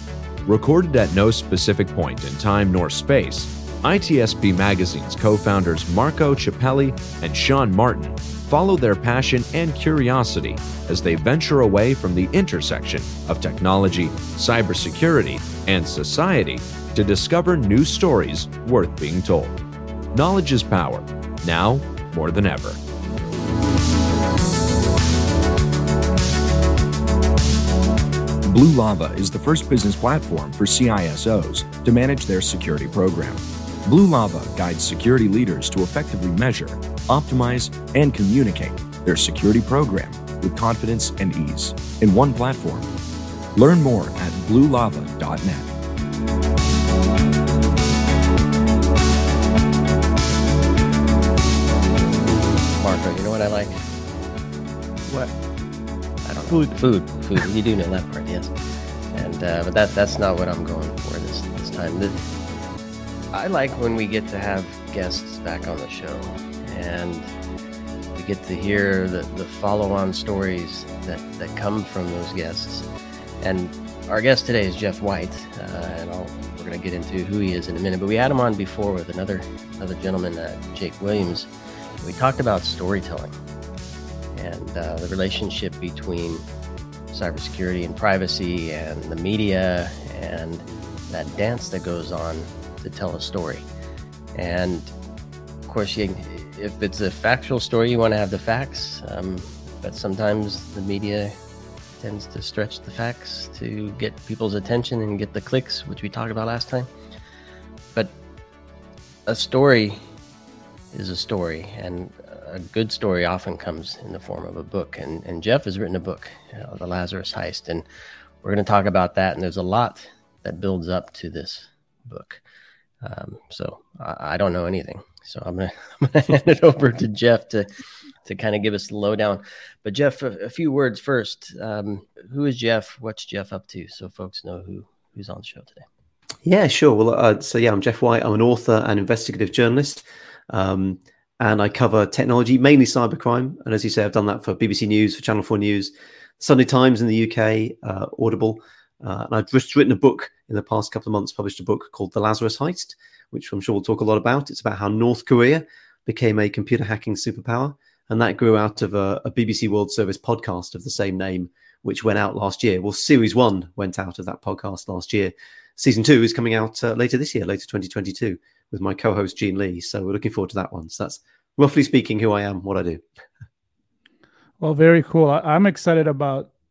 Recorded at no specific point in time nor space, ITSP Magazine's co founders Marco Ciappelli and Sean Martin follow their passion and curiosity as they venture away from the intersection of technology, cybersecurity, and society to discover new stories worth being told. Knowledge is power, now more than ever. Blue Lava is the first business platform for CISOs to manage their security program. Blue Lava guides security leaders to effectively measure, optimize, and communicate their security program with confidence and ease in one platform. Learn more at bluelava.net. Food. Food. Food. You do know that part, yes. And uh, but that that's not what I'm going for this this time. I like when we get to have guests back on the show, and we get to hear the, the follow-on stories that that come from those guests. And our guest today is Geoff White, uh, and I'll, we're going to get into who he is in a minute. But we had him on before with another another gentleman, uh, Jake Williams. We talked about storytelling and uh, the relationship between cybersecurity and privacy and the media and that dance that goes on to tell a story. And of course, you, if it's a factual story, you want to have the facts, um, but sometimes the media tends to stretch the facts to get people's attention and get the clicks, which we talked about last time. But a story is a story, and a good story often comes in the form of a book. And, and Geoff has written a book, you know, The Lazarus Heist, and we're going to talk about that. And there's a lot that builds up to this book. Um, so I, I, don't know anything. So I'm going to hand it over to Geoff to to kind of give us the lowdown. But Geoff, a, a few words first. Um, who is Geoff? What's Geoff up to? So folks know who who's on the show today. Yeah, sure. Well, uh, so yeah, I'm Geoff White. I'm an author and investigative journalist. Um, and I cover technology, mainly cybercrime. And as you say, I've done that for BBC News, for Channel 4 News, Sunday Times in the UK, uh, Audible. Uh, and I've just written a book in the past couple of months, published a book called The Lazarus Heist, which I'm sure we'll talk a lot about. It's about how North Korea became a computer hacking superpower. And that grew out of a, a BBC World Service podcast of the same name, which went out last year. Well, series one went out of that podcast last year. Season two is coming out uh, later this year, later 2022 with my co-host Jean Lee. So we're looking forward to that one. So that's roughly speaking who I am, what I do. Well, very cool. I'm excited about